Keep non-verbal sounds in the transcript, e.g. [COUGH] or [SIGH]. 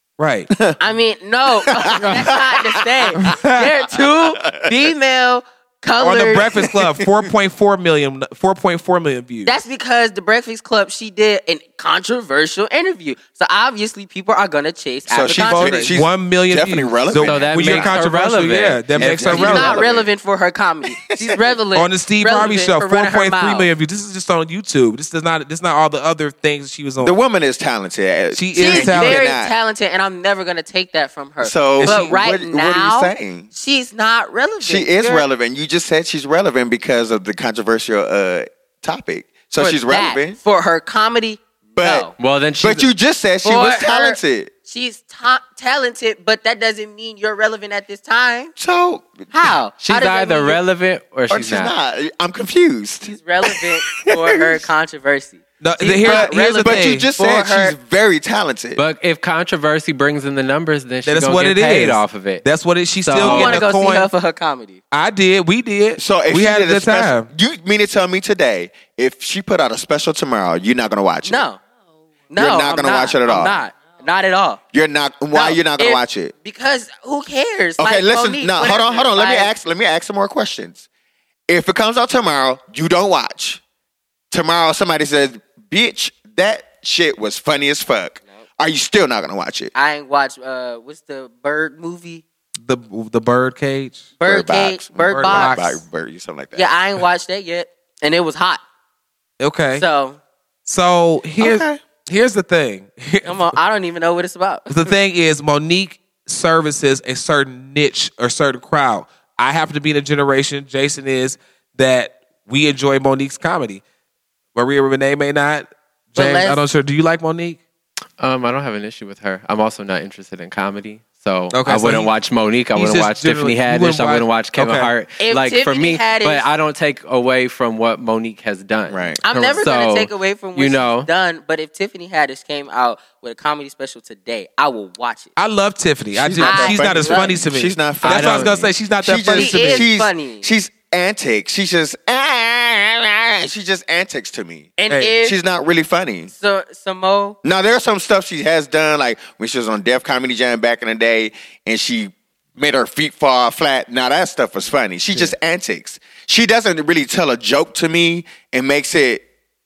right. [LAUGHS] I mean, no, [LAUGHS] that's not the same. There are [LAUGHS] two female on colors. the [LAUGHS] Breakfast Club, 4.4 million, 4.4 million views. That's because the Breakfast Club she did an controversial interview, so obviously people are gonna chase So after she controversy. voted- She's one million definitely views. relevant. So that when you're makes her controversial, relevant. yeah, that Yeah, makes her she's She's not relevant. relevant for her comedy. [LAUGHS] She's relevant On the Steve Harvey relevant show, for four running her point three mouth. million views. This is just on YouTube. This does not. This is not all the other things she was on. The woman is talented. She And is She's you talented. very cannot- talented, and I'm never gonna take that from her. So but she- right what- what are you now, saying? she's not relevant. She is You're- relevant. You just said she's relevant because of the controversial uh, topic. So for she's that. relevant. for her comedy. But- no. Well, then she's But you just said she For was her- talented. she's ta- talented, but that doesn't mean you're relevant at this time. So [LAUGHS] How? she's How does that either mean relevant or she's, or she's not. I'm confused. She's relevant for [LAUGHS] her controversy. No, She's the- here- here's not the relevant. But thing. you just for said her- she's very talented. But if controversy brings in the numbers, then she's that's gonna what get it is. paid off of it. That's what it. She's So- still I You want getting to a go see her coin. for her comedy. I did. We did. so if we she had a did good special, time. you mean to tell me today if she put out a special tomorrow, you're not gonna watch it? No, no, You're not I'm gonna watch it at I'm all. not, not at all. you're not. Why No, you're not gonna if- watch it? Because who cares? Okay, Like, listen. Monique, no, hold whatever. on, hold on. Let me Like, ask. Let me ask some more questions. If it comes out tomorrow, you don't watch. Tomorrow, somebody says, "Bitch, that shit was funny as fuck." Are you still not gonna watch it? I ain't watch. Uh, what's the bird movie? The the bird cage. Bird, Cage, Bird, Box. Bird, Box, Bird, something like that. Yeah, I ain't watched that yet, and it was hot. Okay. So, So here's Okay. here's the thing. [LAUGHS] come on, I don't even know what it's about. the thing is Monique services a certain niche or certain crowd. I happen to be in a generation, Jason is, that we enjoy Monique's comedy. Maria Renee may not. But James, let's- I don't sure. Do you like Monique? Um, I don't have an issue with her. I'm also not interested in comedy. So Okay, I so wouldn't he- watch Monique. I he's wouldn't just watch generally- Tiffany you wouldn't Haddish. I wouldn't watch- watch Kevin okay. Hart. If like for Tiffany me, Haddish- but I don't take away from what Monique has done. Right. I'm never So, gonna take away from what you know. she's done, but if Tiffany Haddish came out with a comedy special today, I will watch it. I love Tiffany. I She's do. not she's funny. not as funny to me. She's not That's what I was funny. gonna say. She's not that She funny just- to me. is she's, funny. She's antics. She's just ah, she's just [LAUGHS] antics to me. And Hey, if She's not really funny. so, Samo, Now there's some stuff she has done, like when she was on Def Comedy Jam back in the day, and she made her feet fall flat. Now that stuff was funny. She just antics. She doesn't really tell a joke to me and makes it